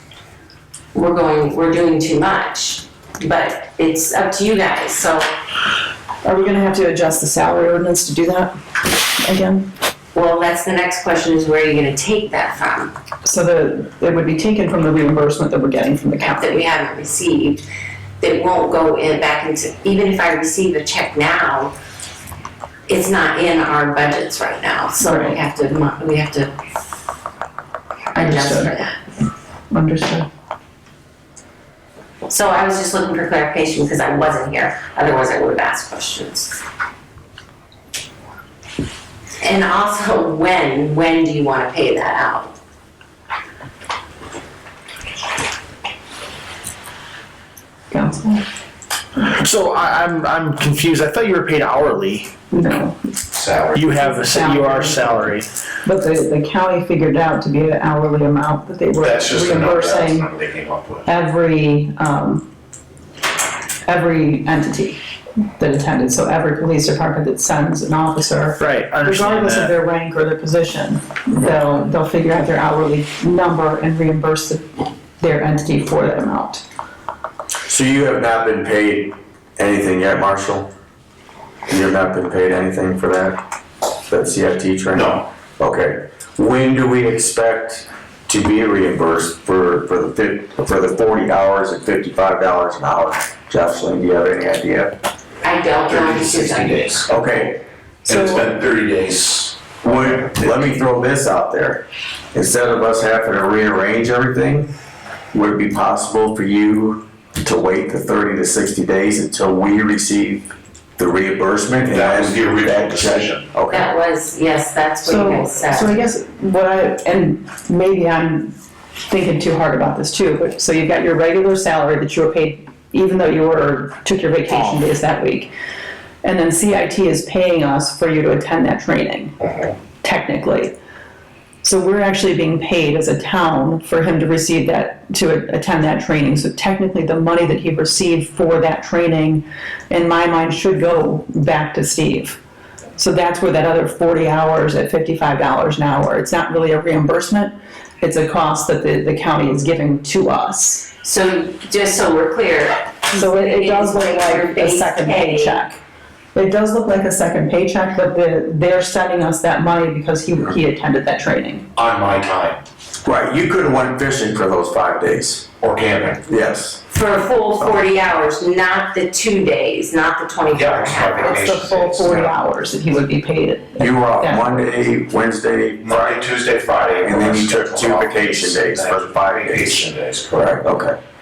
we're going, we're doing too much. But it's up to you guys, so Are we gonna have to adjust the salary ordinance to do that again? Well, that's the next question is where are you gonna take that from, So the, it would be taken from the reimbursement that we're getting from the that county. we haven't received, that won't go in back into, even if I receive a check now, it's not in our budgets right now, so we Right. have to, mo- we have to adjust Understood. for that. Understood. So I was just looking for clarification because I wasn't here, otherwise I would have asked questions. And also, when, when do you wanna pay that out? Council? So I, I'm I'm confused. I thought you were paid hourly. No, salary. You have a sa- you are salary. but the, the county figured out to be an hourly amount that they were That's just a number, that's the reimbursing number they came up with. every, um, every entity that attended, so every police department that sends an officer, Right, I understand regardless of that. their rank or their position, they'll, they'll figure out their hourly number and reimburse the- their entity for that amount. So you have not been paid anything yet, Marshall? You have not been paid anything for that, that CFT training? No. Okay. When do we expect to be reimbursed for, for the fif, for the forty hours and fifty-five dollars an hour? Jocelyn, do you have any idea? I don't know. Thirty to sixty days. Okay, And it's So- been thirty days. would, let me throw this out there. Instead of us having to rearrange everything, would it be possible for you to wait the thirty to sixty days until we receive the reimbursement? and That was then the original that check- decision. Okay, That was, yes, that's what you So, guys said. so I guess what I, and maybe I'm thinking too hard about this too, but, so you've got your regular salary that you were paid, even though you were, took your vacation days that week. And then CIT is paying us for you to attend that training, technically. So we're actually being paid as a town for him to receive that, to attend that training. So technically, the money that he received for that training, in my mind, should go back to Steve. So that's where that other forty hours at fifty-five dollars an hour, it's not really a reimbursement, it's a cost that the, the county is giving to us. So just so we're clear, So it, it does look It's your like a base second pay. paycheck. It does look like a second paycheck, but the, they're sending us that money because he, he attended that training. On my time, right, you could have went fishing for those five days, or camping. yes. for a full forty hours, not the two days, not the twenty-four Yeah, it's not hours. It's the full forty hours that he would be paid. You were off Yeah. Monday, Wednesday, Monday, Tuesday, Friday. And then you took scheduled two off vacation days, days and then for the five days. Vacation days, right, correct. okay.